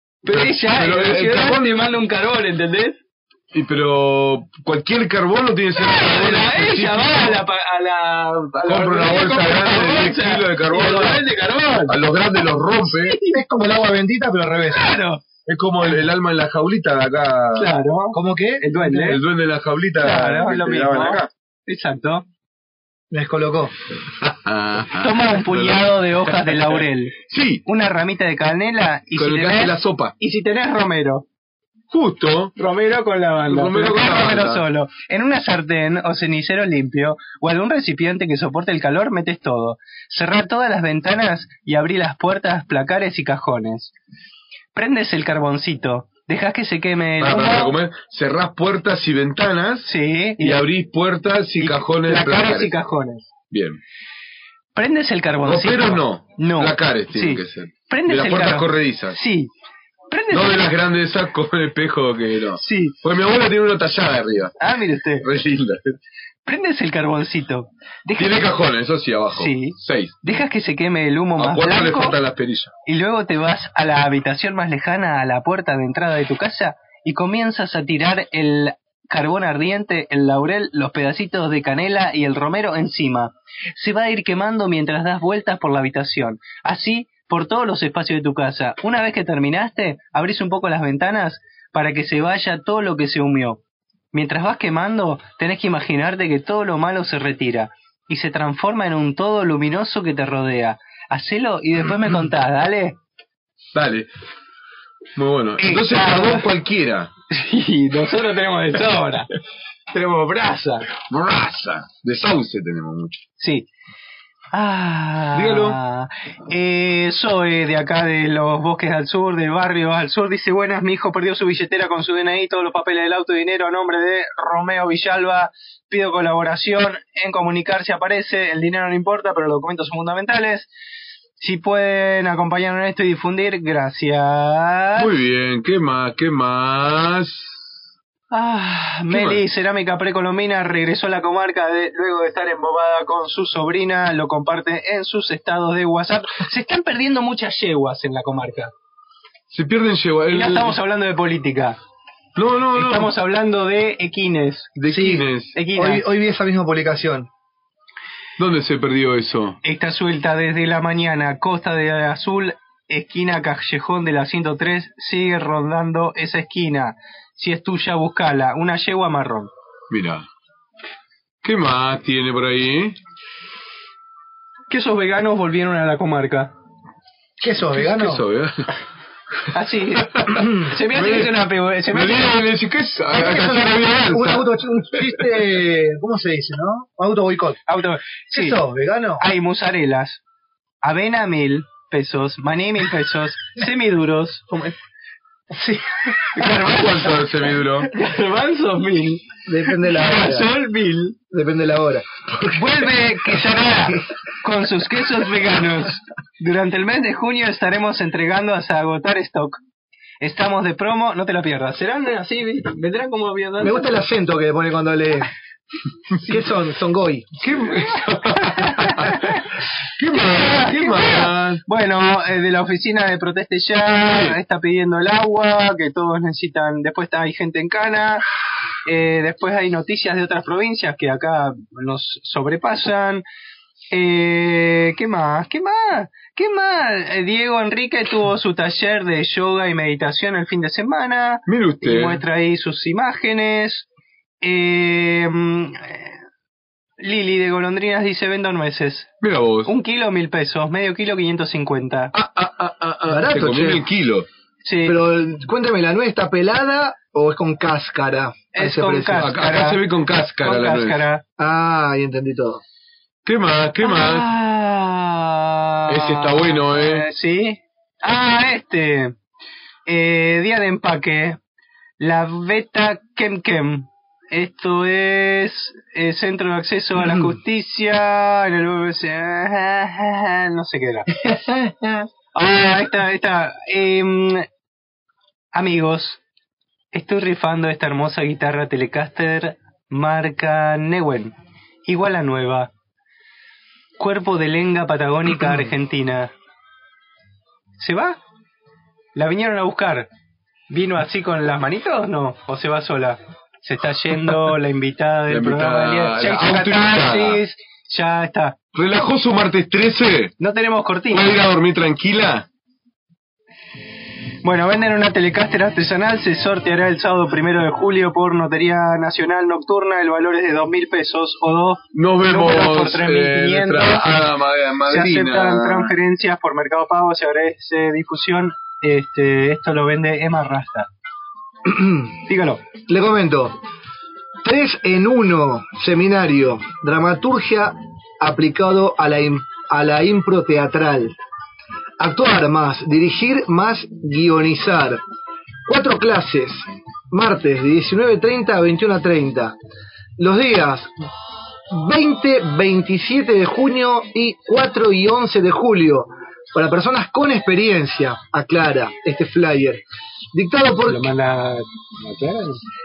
Pero ella, Pero en la el ciudad, carbón- te manda un carbón, ¿entendés? Y pero cualquier carbón no tiene que ser un carbón Bueno, ella específico. va a la... pa- A la, a la- Compra una bolsa compra una grande de 10 bolsa kilos de carbón. y lo vende carbón. A los grandes los rompe. Es como el agua bendita, pero al revés. Claro, Es como el, el alma en la jaulita de acá. claro. ¿Cómo que? El duende. El duende de la jaulita Claro, que es lo te mismo. daban acá. Exacto. Me descolocó. Toma un puñado de hojas de laurel, Sí, una ramita de canela y si, con el que hace tenés, la sopa. y si tenés romero. Justo. Romero con la banda. Romero pero con la romero banda. solo. En una sartén o cenicero limpio o algún recipiente que soporte el calor metes todo. Cerrá todas las ventanas y abrí las puertas, placares y cajones. Prendes el carboncito, dejas que se queme el Para, para, para humo. comer. Cerrás puertas y ventanas Sí, y abrís puertas y, cajones de placares y placares. cajones. Bien. Prendes el carboncito. Roperos no. No. Placares tienen Sí. que ser. Prendes de las el puertas carbón. corredizas. Sí. Prendes No el de las grandes esas con el espejo que no. Sí. Pues mi abuela tiene una tallada arriba. Ah, mire usted. Re linda. Prendes el carboncito. Dejas- Tiene cajones, eso sí, abajo. Sí. Seis. Dejas que se queme el humo A más cuatro le blanco faltan las perillas. y luego te vas a la habitación más lejana, a la puerta de entrada de tu casa y comienzas a tirar el carbón ardiente, el laurel, los pedacitos de canela y el romero encima. Se va a ir quemando mientras das vueltas por la habitación. Así por todos los espacios de tu casa. Una vez que terminaste, abrís un poco las ventanas para que se vaya todo lo que se humió. Mientras vas quemando, tenés que imaginarte que todo lo malo se retira y se transforma en un todo luminoso que te rodea. Hacelo y después me contás, dale. Dale. Muy bueno. Entonces, Está- carbón cualquiera. Sí, nosotros tenemos de sobra. tenemos brasa. Brasa. De sauce tenemos mucho. Sí. Ah, Dígalo. Eh, soy de acá de los bosques al sur, del barrio al sur. Dice, buenas, mi hijo perdió su billetera con su DNI, todos los papeles del auto y dinero a nombre de Romeo Villalba. Pido colaboración en comunicarse, aparece. El dinero no importa, pero los documentos son fundamentales. Si pueden acompañarnos en esto y difundir, gracias. Muy bien, ¿qué más? ¿Qué más? Ah, ¿Qué Meli, más? cerámica precolombina, regresó a la comarca de, luego de estar embobada con su sobrina, lo comparte en sus estados de WhatsApp. Se están perdiendo muchas yeguas en la comarca. Se pierden lleva Y el... no estamos hablando de política. No, no, no. Estamos hablando de equines. De Quines. Equinas. Hoy, hoy vi esa misma publicación. ¿Dónde se perdió eso? Está suelta desde la mañana, Costa de Azul, esquina Callejón de la 103, sigue rondando esa esquina. Si es tuya, buscala. Una yegua marrón. Mira. ¿Qué más tiene por ahí? Que esos veganos volvieron a la comarca. ¿Qué sos, vegano? ¿Qué sos, vegano? Así. se me hace que es una eh, pe- se me hace- Es un- un auto, un chiste, ¿cómo se dice, no? Auto boicot. Auto, ¿Qué sí. sos, vegano? Hay mozarelas, avena mil pesos, maní mil pesos, semiduros. Sí. ¿Cuánto es el semiduro? Garbanzos mil. Depende de la hora. Girasol mil. Depende de la hora. Vuelve Quesará con sus quesos veganos. Durante el mes de junio estaremos entregando hasta agotar stock. Estamos de promo, no te la pierdas. Serán así, vi- vendrán como viandantes. Me gusta el acento que pone cuando lee. ¿Qué son? Son goy. ¿Qué más? ¿Qué más? Bueno, eh, de la oficina de Proteste Ya está pidiendo el agua, que todos necesitan. Después está- hay gente en cana. Eh, después hay noticias de otras provincias que acá nos sobrepasan. Eh, ¿Qué más? ¿Qué más? ¿Qué más? Eh, Diego Enrique tuvo su taller de yoga y meditación el fin de semana. Mire Y usted. muestra ahí sus imágenes. Eh, mm, eh, Lili de Golondrinas dice: vendo nueces. Mira vos. Ah, Un kilo, mil pesos. Medio kilo, 550. Te Barato, comí che. el kilo. Sí. Pero cuéntame, ¿la nuez está pelada o es con cáscara? A Es ese con precio. cáscara. Acá se ve con cáscara Con la nuez. cáscara. Ah, y entendí todo. ¿Qué más? ¿Qué más? Ah, Ese está bueno, ¿eh? Sí. Ah, este. Eh, día de empaque. La Beta Kem Kem. Esto es eh, Centro de Acceso a la Mm. Justicia. En el BBC. No sé qué era. Ah, esta, esta. Em, amigos, estoy rifando esta hermosa guitarra Telecaster marca Newen, igual a nueva. Cuerpo de lenga patagónica argentina. ¿Se va? ¿La vinieron a buscar? ¿Vino así con las manitos? No, o se va sola. Se está yendo la invitada del La programa del día. invitada, Ya la hizo autoinvitada. catarsis, ya está. ¿Relajó su martes 13? No tenemos cortina. ¿Puede ir a dormir tranquila? Bueno, venden una Telecaster artesanal, se sorteará el sábado primero de julio por Notería Nacional Nocturna, el valor es de dos mil pesos o dos. Nos vemos. números por eh, 3.500. nuestra hada ma- eh, Se aceptan madrina. transferencias por Mercado Pago, se agradece difusión. Este, esto lo vende Emma Rasta. Dígalo. Le comento. Tres en uno, seminario, dramaturgia aplicado a la, im- a la impro teatral. Actuar más, dirigir más, guionizar. Cuatro clases, martes de 19.30 a 21.30. Los días 20, 27 de junio y 4 y 11 de julio. Para personas con experiencia, aclara este flyer. Dictado por... manda